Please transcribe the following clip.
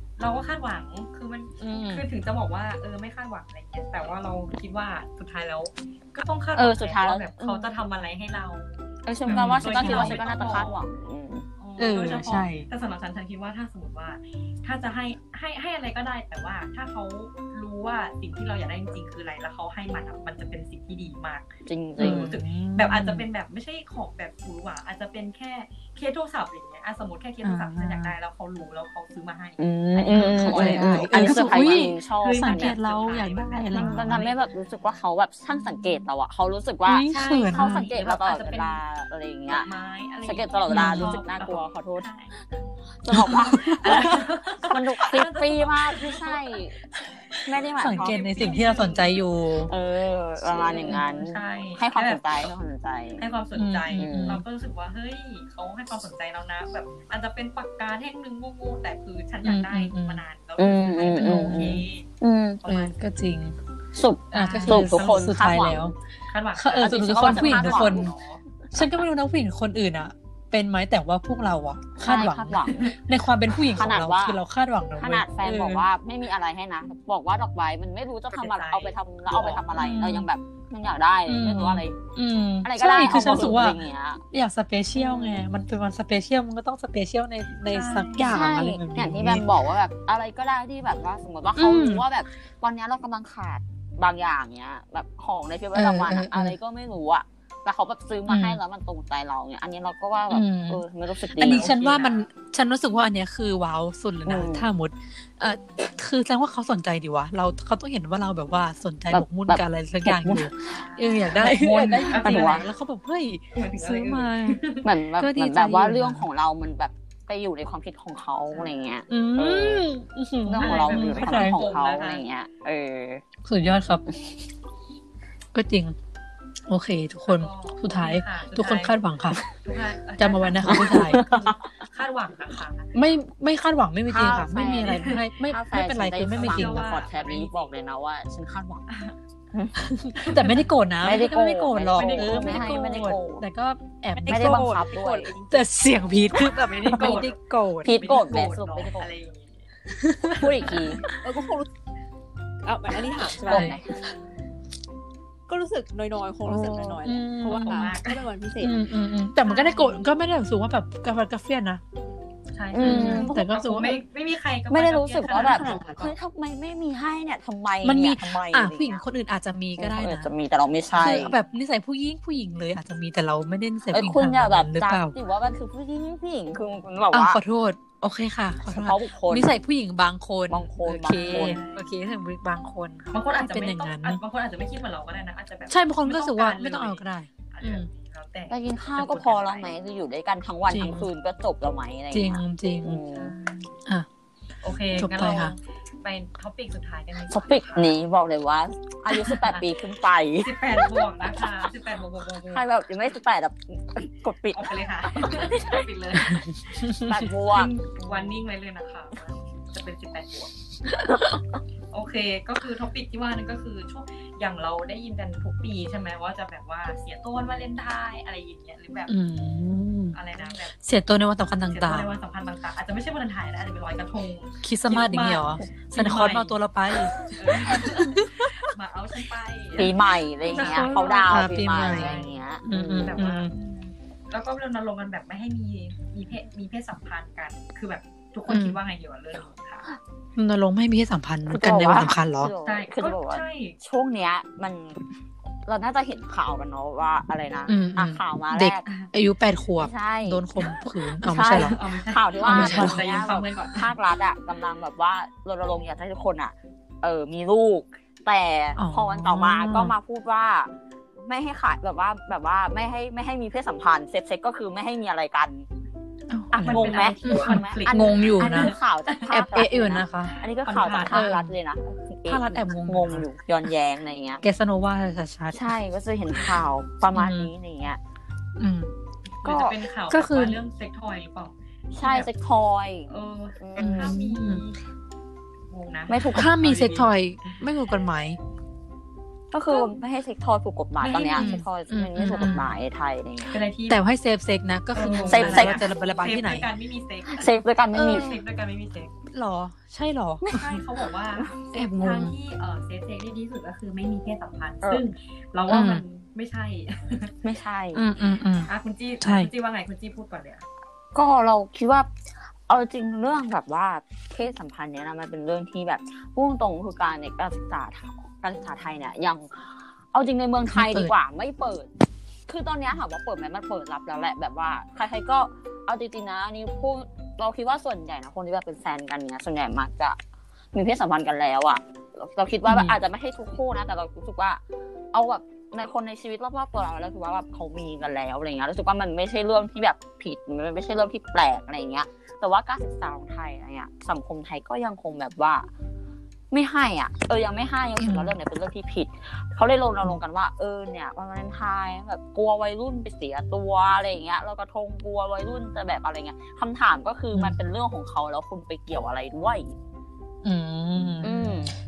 เราก็คาดหวังคือมัน อืม คือถึงจะบอกว่าเออไม่คาดหวังอะไรเงี้ยแต่ว่าเราคิดว่าสุดท้ายแล้ว ก็ต้องคาดหวั เอง อสุดท้ายแล้ว ว่แบบเขาจะทำอะไรให้เรา เออฉันก็ว่าฉันก็คิดว่าฉันก็น่าจะคาดหวังอืม เออ โดยเฉ ใช่ พาะแต่สำหรับฉันฉันคิดว่าถ้าสมมติว่า ถ้าจะให้ให้ให้อะไรก็ได้ แต่ว่าถ้าเขารู้ว่าสิ่งที่เราอยากได้จริงๆคืออะไร แล้วเขาให้มันอะมันจะเป็นสิ่งที่ดีมาก จริง เอ จริง อ แบบอาจจะเป็นแบบไม่ใช่ของแบบหรูหราอาจจะเป็นแค่เคสโทรศัพท์อะไรอย่างเงี้ยอ่ะสมมติแค่เคสโทรศัพท์ อ่า ฉันอยากได้แล้วเขารู้แล้วเขาซื้อมาให้ อืมอืมอืมอืมอืม อันนี้ก็ เซ จะ ร์ไพร อุ๊ ส์ ย มันชอบ คือ สังเกตเราอยากได้อะไรอย่าง มัน เงี้ย ทำให้แบบรู้สึกว่าเขาแบบช่างสังเกตเราอะเขารู้สึกว่า อุ๊ยเขินอะ เขาสังเกตเราตลอดเวลาอะไรอย่างเงี้ย ไม้อะไร สังเกตตลอดเวลารู้สึกน่ากลัวขอโทษ ใช่ จะบอกว่า มันดูคลิปปี้มากไม่ใช่ ไม่ได้หมาย สัง ความ เกตในสิ่งที่เราสนใจอยู่ เออประมาณอย่างนั้น ใช่ ให้ความสนใจให้ความสนใจ ให้ความสนใจ อืม เราก็รู้สึกว่าเฮ้ยเขาให้ความสนใจเรานะ แบบอาจจะเป็นปากกาแท่งหนึ่งงูๆแต่คือฉันอยากได้ อืม มานานแล้ว อืม ฉั อื น ม เป็น อืม โอเค อืมอืม ประมาณ ก็จริง สุด อ่ะก็ ส คื รุ อ ปทุกคน สุดท้าย คาดหวัง แล้ว คาดหวัง เออ คาดหวัง สรุปทุกคน คาดหวั ผู้หญิงทุกคน เอะ ฉันก็ไม่รู้นะผู้หญิงคนอื่นอะเป็นไหมแต่ว่าพวกเราอะคาดหวัง คาดหวัง ในความเป็นผู้หญิงของ ขนา เรา ดว่า คือเราคาดหวังะ ขนาดแฟน เ บอกว่าไม่มีอะไรให้นะ บอกว่าดอกไม้มันไม่รู้จะทำอะไรเอาไปทำแล้วเอาไปทำอะไรเรายังแบบมันอยากได้เลยไม่รู้อะไร อืม อะไรก็ได้ ใช่คือฉันรู้เามา สึกว่า อะไรเงี้ย อยากสเปเชียลไง มันเป็นวันสเปเชียลมันก็ต้องสเปเชียลในในสักอย่าง ใช่ อะไรแบบนี้ อย่างที่แบมบอกว่าแบบอะไรก็ได้ที่แบบว่า สมมติว่าเขา อืม รู้ว่าแบบตอนเนี้ยเรากำลังขาด บางอย่างเนี้ย แบบของในชีวิตประจำวันอะ เออเออเอออ อะไรก็ไม่รู้อะแต่เขาแบบซื้อมา อืม ให้แล้วมันตรงใจเราเนี่ย อันนี้เราก็ว่าแบบ อืม เออไม่รู้สึกดี อันนี้ฉัน โอเค ว่ามัน นะ ฉันรู้สึกว่าอันเนี้ยคือว้าวสุดเลยนะ อืม ถ้าหมดเออคือแสดงว่าเขาสนใจดีวะเราเขาต้องเห็นว่าเราแบบว่าสนใจหมกมุ่นกับอะไรสักอย่างอยู่เอออยากได้ หมกมุ่น อยากอะไรได้อะไรวะแล้วเขาแบบเฮ้ย หมายถึงะไร ซื้อ เย มา เหมือนแบบ ก็ดี เหมือน ใจ แบบว่า อยู่นะ เรื่องของเรามันแบบไปอยู่ในความคิดของเขาอะไรเงี้ย อื เอ ม เรื่องของเรามันอยู่ใน เข้าใจความคิดของเขา เข้าใจ อะไรเงี้ย เออ สุดยอดครับ ก็จริง โอเค ทุกคน ก็ สุดท้าย ะ ทุกคนคาดหวังค่ะ ทุกคน จำเอาไว้นะคะผู้ ชาย คาดหวังนะคะ ไม่ไม่คาดหวังไม่มีจริงค่ะ ถ้าแฟน ไม่มีอะไรไม่ไม่ ถ้าแฟ ไม่เป็นไร ฉั คือไม่มีจริง ฟั ค่ะ พอดแคสต์นี้บอกเลยนะว่า ฉันคาดหวัง แต่ไม่ได้โกรธนะ ไม่ได้โกรธ ไม่ได้โกรธหรอก ไม่ได้ เอ โกรธอไม่ได้ ไม่ได้ โก โก รธรธ แต่ก็แอบ ไม่ได้บังคับ ไม่ ด้ โก ว ร ย ธเอง แต่เสียงพีทคือแบบ ไม่ ไม่ ได้ ได้ โกรธ โกรธ พีทโกรธแหม ไม่ สรุปไม่ได้โกรธ อะไรอย่างงี้ พูดอีกที เออก็คงรู้เอาแบบอันนี้ถามใช่ไหม โกรธไหม ก็รู้สึกน้อยๆคงรู้สึกน้อยๆแหละเพราะว่าก็เป็นวันพิเศษ อืมอืมอืมแต่มันก็ได้โกรธก็ไม่ได้แบบสูงว่าแบบกระฟัดกระเฟียนนะ ใช่ อื ใช่ ม แต่ก็รู้สึกว่า ไม่ไม่มีใครก็ ไม่ได้รู้สึกว่าแบบ ขนาดนั้นหรอก เฮ้ยทำไมไม่มีให้เนี่ยทำไม มันมี เยทำไม อ่ะ ไร ผู้หญิง เย คนอื่นอาจจะมีก็ได้ เออ นะ จะมีแต่เราไม่ใช่ คือแบบนิสัยผู้หญิงผู้หญิงเลยอาจจะมีแต่เราไม่ได้นิสัย เอ้ ผู้ ย หญิง คุณอย่าแบบ หรือ จั เปล่า สิว่ามันคือผู้หญิงผู้หญิงคือคุณแบบ อ้าว ว่า ขอโทษ โอเคค่ะขอ เฉ โทษ พาะบุคคล นิสัยผู้หญิงบางคน บางคน โอเค บางคน โอเคถึงบางคน บางคนอาจจะ เป็น ไม่ อย่าง ต้อง นั้น อาจบางคนอาจจะไม่คิดเหมือนเราก็ได้นะอาจจะแบบ ใช่บางคนก็รู้สึกว่าไม่ต้องเอาก็ รลย ได้ อาจจะแบบนี้แล้วแต่ ไปกินข้าวก็พอแล้วไหมจะอยู่ด้วยกันทั้งวัน จริง ทั้งคืนก็จบแล้วไหมอะไรอ จริ ย่าง งเงี้ย จริง อืม อ่ะ โอเค จบ งั้น ไป เรา ค่ะ ไปท็อปิกสุดท้ายกันเลย ท็อปิกนี้บอกเลยว่า อายุ 18 ปีขึ้นไป สิบแปดบวกนะคะสิบแปดบวกบวกบวกบวก ใครแบบยังไม่18แบบกดปิด ออกไปเลยค่ะปิดเลย แปดบวก วันนิ่งไว้เลยนะคะจะเป็นสิบแปดบวกโอเค ก็คือท็อปิกที่ว่านั่นก็คือช่วงอย่างเราได้ยินกันทุกปีใช่ไหมว่าจะแบบว่าเสียต้นวาเลนไทน์อะไรอย่างเงี้ยหรือแบบ อืม อะไรนะแบบ เสียตัวในวันสำคัญ เสียต้ ต่าน ง ในวันสำคัญต่างๆอาจจะไม่ใช่วาเลนไทน์นะอาจจะเป็นลอยกระทง ๆคริสต์มาสอย่างเงี้ยเหรอ เยอะมาก ซันตาคลอสมาเอาตัวเราไป เออมาเอาฉันไป ปีใหม่อะไรอย่างเงี้ยเขาดาวน์ปีใหม่อะไรอย่างเงี้ย อืมอืม แบบว่าแล้วก็รณรงค์กันแบบไม่ให้มีมีเพศมีเพศสัมพันธ์กัน คือแบบทุกคน อืม คิดว่าไงเกี่ยวกับเรื่องนี้ค่ะ นรงค์ไม่ให้มีเพศสัมพันธ์กันในวันสำคัญเหรอ ใช่ คือจะบอกว่า ใช่ ช่วงเนี้ยมันเราน่าจะเห็นข่าวกันเนาะว่าอะไรนะ อืมอืม อ่ะข่าวมาแร เด็ก ก อายุแปดขวบ ใช่ โดนข่มขืนเอาไม่ใช่เหรอ เอาไม่ใช่ ข่าวที่ว่า ไม่ใช่ ตอน ใจ เนี้ เย็ ย น แบ ฟัง บ ไว้ก่อน ภาครัฐอ่ะกำลังแบบว่ารณรงค์อยากให้ทุกคนอ่ะ เออมีลูก แต่ อ๋อ พอวันต่อมาก็มาพูดว่า ไม่ให้ขายแบบว่าแบบว่าไม่ให้ไม่ให้มีเพศสัมพันธ์เซ็กเซ็กก็คือไม่ให้มีอะไรกัน เอ้า อ่ะ อะไร งงไหม ที่คอนฟ lict อัน งงอยู่ อั นะ คือข่าวจากภา แอบ ครั เอะ ฐ อยู่ ลย นะคะ อันนี้ก็ข่าวจากภาครัฐเลยนะ ภาครัฐแอบงง งงอยู่ย้อนแย้งอะไรอย่างเงี้ย เกสโนวาชัดๆ ใช่ก็จะเห็นข่าวประมาณ อืม นี้อะไรอย่างเงี้ย อืม ก็จะเป็นข่าว ก็คือ แบบว่าเรื่องเซ็กทอยหรือเปล่า ใช่เซ็กทอย เออ อืม เป็นห้ามมีงงนะ ไม่ถูก ถ้ามี เอาดีๆ เซ็กทอยไม่ถูกกฎหมาย ก็คือไม่ให้เซ็กทอยถูกกฎหมาย ไม่ ตอนเนี้ย ให้มี เซ็กทอย อืม มันไม่ถูกกฎหมายในไทยอะไรอย่างเงี้ย เป็นอะไรที่ แต่ให้เซฟเซ็กนะก็คืองง เซฟเซ็ก ว่าจะไประบายที่ไหน เซฟด้วยการไม่มีเซ็ก เซ็กเซฟด้ด้วยกันไม่มีวยการไม่มีเซ็ก หรอ ใช่หรอ ใช่เขาบอกว่า แอบง ทาง งที่เออเซฟเซฟที่ดีที่สุดก็คือไม่มีเพศสัมพันธ์ เออ ซึ่งเราว่า อืม มันไม่ใช่ ไม่ใช่ อืมอืมอืม อ่ะคุณจี้ ใช่ คุณจี้ว่าไงคุณจี้พูดก่อนเลยอ่ะ ก็เราคิดว่า เอาจริงเรื่องแบบว่าเพศสัมพันธ์เนี้ยนะมันเป็นเรื่องที่แบบพูดตรงๆคือการในการศึกษาการศึกษาไทยเนี่ยยังเอาจริงในเมืองไทย ไม่เปิด ดีกว่า ไม่เปิด คือตอนเนี้ยถามว่าเปิดไหมมันเปิดรับแล้วแหละแบบว่าใครๆก็เอาจริงๆนะอันนี่พูดเราคิดว่าส่วนใหญ่นะคนที่แบบเป็นแฟนกันเนี่ยส่วนใหญ่มักจะมีเพศสัมพันธ์กันแล้วอะเราเราคิดว่าแบบอาจจะไม่ให้ทุกคู่นะแต่เรารู้สึกว่า เอาแบบในคนในชีวิตรอบๆตัวเราแล้วคือว่าแบบเขามีกันแล้วอะไรเงี้ยรู้สึกว่ามันไม่ใช่เรื่องที่แบบผิดมันไม่ใช่เรื่องที่แปลกอะไรเงี้ย แต่ว่าการศึกษาของไทยอะไรเงี้ยสังคมไทยก็ยังคงแบบว่า ไม่ให้อ่ะเออยังไม่ให้ยังถือว่าเรื่องเนี้ยเป็นเรื่องที่ผิด เขาเลยรณรงค์กันว่าเออเนี่ยวันวาเลนไทน์แบบกลัววัยรุ่นไปเสียตัวอะไรอย่างเงี้ยเรากระทงกลัววัยรุ่นจะแบบอะไรเงี้ยคำถามก็คืออ ม มันเป็นเรื่องของเขาแล้วคุณไปเกี่ยวอะไรด้วย อืม อืม